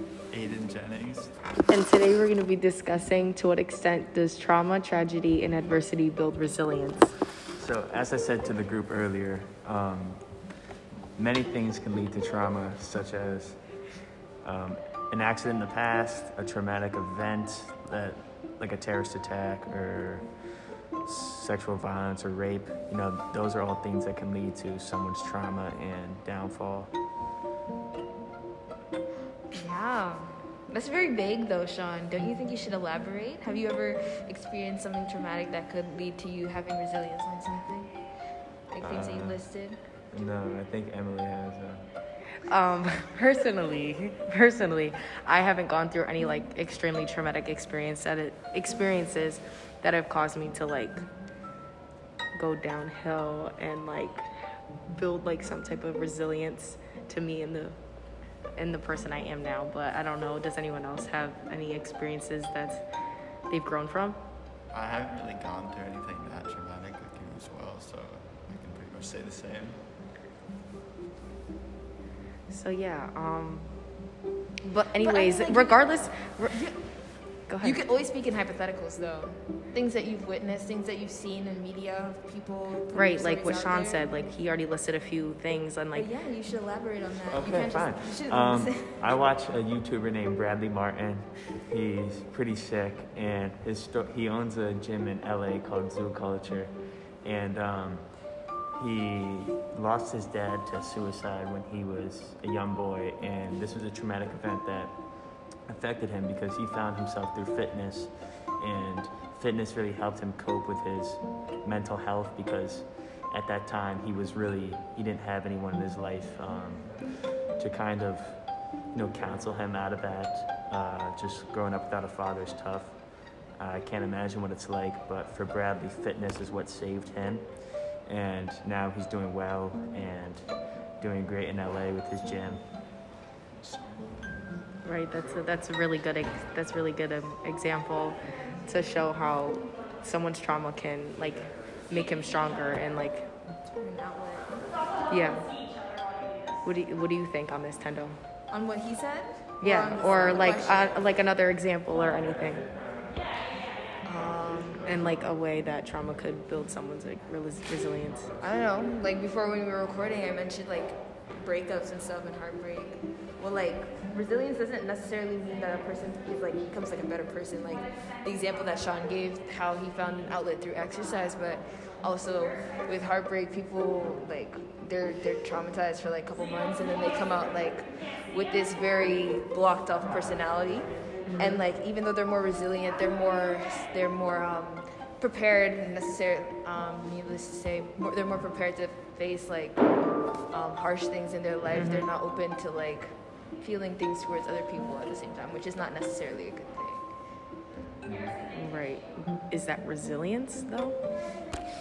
Aiden Jennings. And today we're going to be discussing to what extent does trauma, tragedy, and adversity build resilience? So, as I said to the group earlier, um, many things can lead to trauma, such as um, an accident in the past, a traumatic event that, like a terrorist attack or sexual violence or rape. You know, those are all things that can lead to someone's trauma and downfall. Yeah. That's very vague though, Sean. Don't you think you should elaborate? Have you ever experienced something traumatic that could lead to you having resilience on something? Like things that you Uh, listed? No, I think Emily has. Uh, Um, personally, personally, I haven't gone through any like extremely traumatic experience that it, experiences that have caused me to like go downhill and like build like some type of resilience to me in the in the person I am now. But I don't know. Does anyone else have any experiences that they've grown from? I haven't really gone through anything that traumatic with you as well, so I can pretty much say the same. So yeah. Um. But anyways, like, you- regardless. Re- go ahead. You can always speak in hypotheticals though. Things that you've witnessed, things that you've seen in media, people. Right, like what Sean there. said, like he already listed a few things and like But yeah, you should elaborate on that. you Okay, can't fine. Just, Um, I watch a YouTuber named Bradley Martin. He's pretty sick, and his sto- he owns a gym in LA called Zoo Culture, and um, he lost his dad to suicide when he was a young boy, and this was a traumatic event that affected him because he found himself through fitness, and fitness really helped him cope with his mental health because at that time he was really he didn't have anyone in his life um, to kind of you know counsel him out of that. Uh, just growing up without a father is tough. I can't imagine what it's like, but for Bradley, fitness is what saved him, and now he's doing well and doing great in LA with his gym. Right. That's a, that's a really good ex- that's really good um, example to show how someone's trauma can like make him stronger and like yeah. What do you, what do you think on this Tendo? On what he said? Yeah, on the- or like uh, like another example or anything, Um, and like a way that trauma could build someone's like relis- resilience. I don't know. Like before when we were recording, I mentioned like breakups and stuff and heartbreak. Well, like resilience doesn't necessarily mean that a person is like becomes like a better person. Like the example that Sean gave, how he found an outlet through exercise, but also with heartbreak, people like they're they're traumatized for like a couple months and then they come out like with this very blocked off personality. And like even though they're more resilient, they're more they're more um, prepared Necessary, um, needless to say more, they're more prepared to face like um, harsh things in their life they're not open to like feeling things towards other people at the same time which is not necessarily a good thing Right. Is that resilience though?